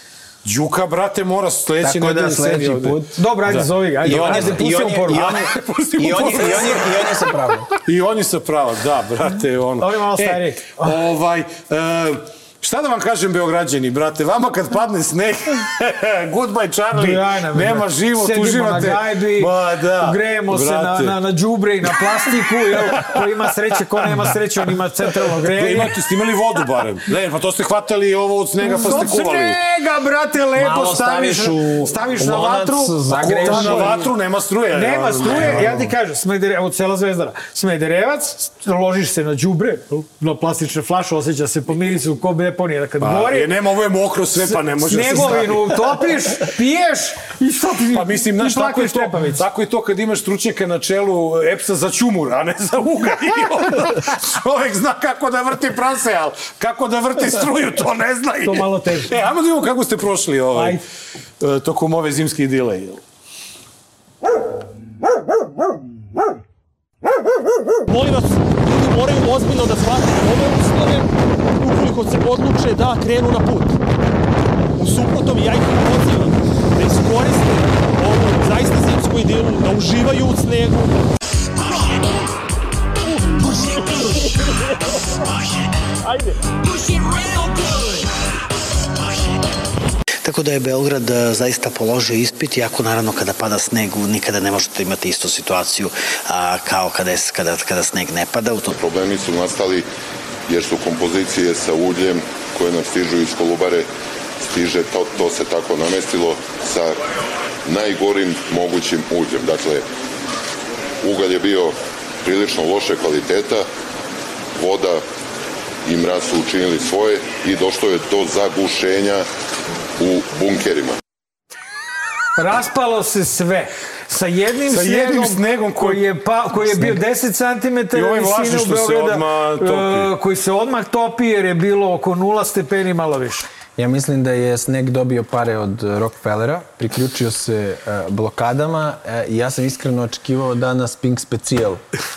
Đuka, brate, mora sledeće da nedelje sedi sledeći ovde. put. Dobro, ajde, Da. zovi ga, ajde, I on je, ajde, i pusti on mu je, poruku. i on je, Pustimo i on je, i on je, i on je sa pravom. I on je sa prava, da, brate, ono. On je malo stariji. E, ovaj, e, Šta da vam kažem, Beograđani, brate, vama kad padne sneg, goodbye Charlie, Dajna, nema život, Sedimo uživate. na gajbi, Ma da, grejemo se na, brate. na, na džubre i na plastiku, jel? Ko ima sreće, ko nema sreće, on ima centralno Da grejanje. imate, ste imali vodu barem. Ne, pa to ste hvatali ovo od snega pa ste Od kuvali. snega, brate, lepo Malo staviš, staviš u staviš na lonac, vatru. zagreješ Da, Na vatru nema struje. Nema struje, ja ti kažem, Smedere, evo cela zvezdara, Smederevac, ložiš se na đubre, na plastične flaše, osjeća se po mirisu ko deponija, kad Pa, gori, je, nema, ovo je mokro sve, pa ne može da se snegovinu stavi. topiš, piješ i šta ti Pa mislim, znaš, i tako je, to, tako je to kad imaš stručnjaka na čelu EPS-a za čumur, a ne za. I onda čovek zna kako da vrti prase, ali kako da vrti struju, to ne zna. To malo teže. E, ajmo da vidimo kako ste prošli ovaj, Ajde. e, tokom ove zimske idile. Molim vas, ljudi moraju ozbiljno da shvate ove uslove ukoliko se odluče da krenu na put. U suprotnom, ja ih pozivam da iskoriste ovu zaista zimsku idilu, da uživaju u snegu. Ajde. Tako da je Beograd e, zaista položio ispit, iako naravno kada pada sneg nikada ne možete imati istu situaciju a, kao kada, je, kada, kada sneg ne pada. U tom Problemi su nastali jer su kompozicije sa uljem koje nam stižu iz Kolubare stiže, to, to se tako namestilo sa najgorim mogućim uljem. Dakle, ugalj je bio prilično loše kvaliteta, voda i mraz su učinili svoje i došlo je do zagušenja u bunkerima. Raspalo se sve. Sa jednim, Sa jednim snegom, snegom koji- koji je, pa, koji je bio 10 cm I ovaj visine u se Beograda, odmah topi. e, koji se odmah topi jer je bilo oko 0 stepeni malo više. Ja mislim da je Sneg dobio pare od Rockefellera, priključio se uh, blokadama uh, i ja sam iskreno očekivao danas Pink Special